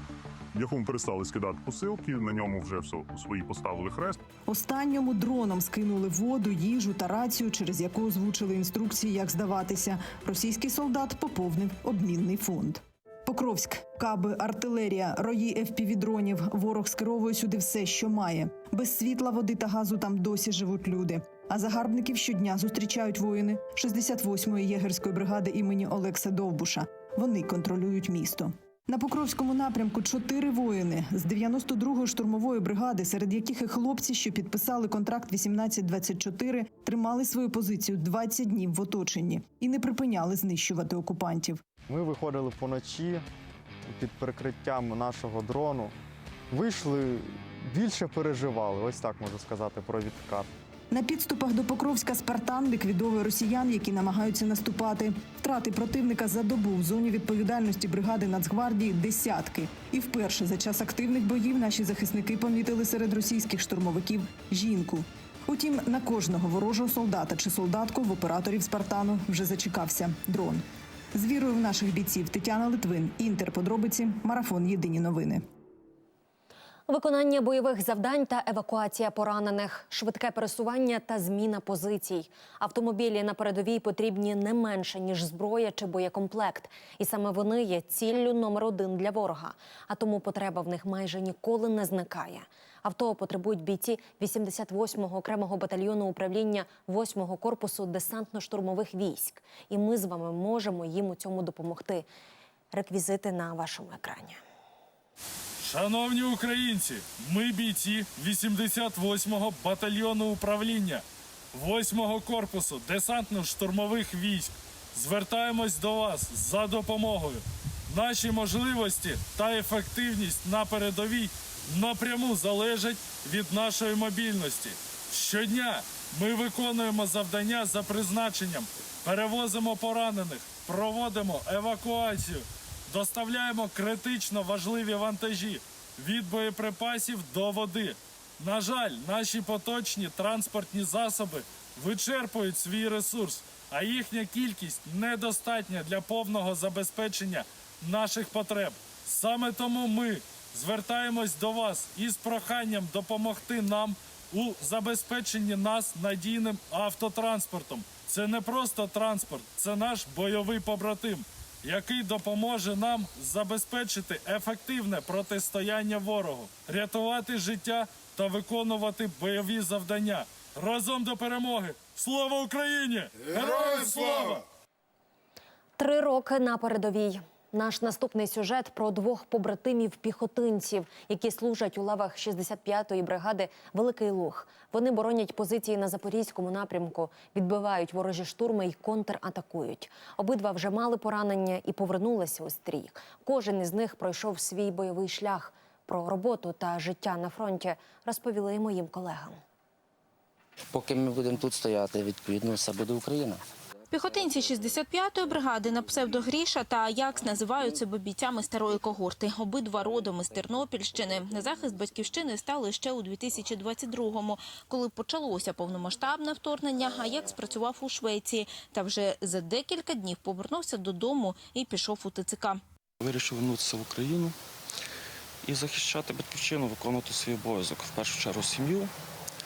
якому перестали скидати посилки, на ньому вже все свої поставили хрест. Останньому дроном скинули воду, їжу та рацію, через яку озвучили інструкції, як здаватися. Російський солдат поповнив обмінний фонд. Покровськ, каби, артилерія, рої FPV-дронів. Ворог скеровує сюди все, що має. Без світла, води та газу там досі живуть люди. А загарбників щодня зустрічають воїни 68-ї єгерської бригади імені Олекса Довбуша. Вони контролюють місто. На Покровському напрямку чотири воїни з 92-ї штурмової бригади, серед яких і хлопці, що підписали контракт 1824, тримали свою позицію 20 днів в оточенні і не припиняли знищувати окупантів. Ми виходили поночі під прикриттям нашого дрону. Вийшли, більше переживали, ось так можу сказати про відкат. На підступах до Покровська Спартан ліквідовує росіян, які намагаються наступати. Втрати противника за добу в зоні відповідальності бригади Нацгвардії десятки. І вперше за час активних боїв наші захисники помітили серед російських штурмовиків жінку. Утім, на кожного ворожого солдата чи солдатку в операторів Спартану вже зачекався дрон. З вірою в наших бійців Тетяна Литвин, Інтер. Подробиці, марафон Єдині новини. Виконання бойових завдань та евакуація поранених, швидке пересування та зміна позицій. Автомобілі на передовій потрібні не менше ніж зброя чи боєкомплект, і саме вони є ціллю номер один для ворога. А тому потреба в них майже ніколи не зникає. Авто потребують бійці 88-го окремого батальйону управління 8-го корпусу десантно-штурмових військ. І ми з вами можемо їм у цьому допомогти. Реквізити на вашому екрані. Шановні українці, ми бійці 88-го батальйону управління 8-го корпусу десантно-штурмових військ. Звертаємось до вас за допомогою. Наші можливості та ефективність на передовій напряму залежать від нашої мобільності. Щодня ми виконуємо завдання за призначенням, перевозимо поранених, проводимо евакуацію, доставляємо критично важливі вантажі від боєприпасів до води. На жаль, наші поточні транспортні засоби вичерпують свій ресурс, а їхня кількість недостатня для повного забезпечення наших потреб. Саме тому ми звертаємось до вас із проханням допомогти нам у забезпеченні нас надійним автотранспортом. Це не просто транспорт, це наш бойовий побратим, який допоможе нам забезпечити ефективне протистояння ворогу, рятувати життя та виконувати бойові завдання. Разом до перемоги! Слава Україні! Героям слава! Три роки на передовій. Наш наступний сюжет про двох побратимів піхотинців, які служать у лавах 65-ї бригади Великий Луг. Вони боронять позиції на запорізькому напрямку, відбивають ворожі штурми і контратакують. Обидва вже мали поранення і повернулися у стрій. Кожен із них пройшов свій бойовий шлях. Про роботу та життя на фронті розповіли моїм колегам. Поки ми будемо тут стояти, відповідно, все буде Україна. Піхотинці 65-ї бригади на псевдо Гріша та Аякс називають себе бійцями старої когорти. Обидва родом із Тернопільщини. На захист батьківщини стали ще у 2022-му. Коли почалося повномасштабне вторгнення, Аякс працював у Швеції та вже за декілька днів повернувся додому і пішов у ТЦК. Вирішив вернутися в Україну і захищати батьківщину, виконувати свій обов'язок. В першу чергу сім'ю,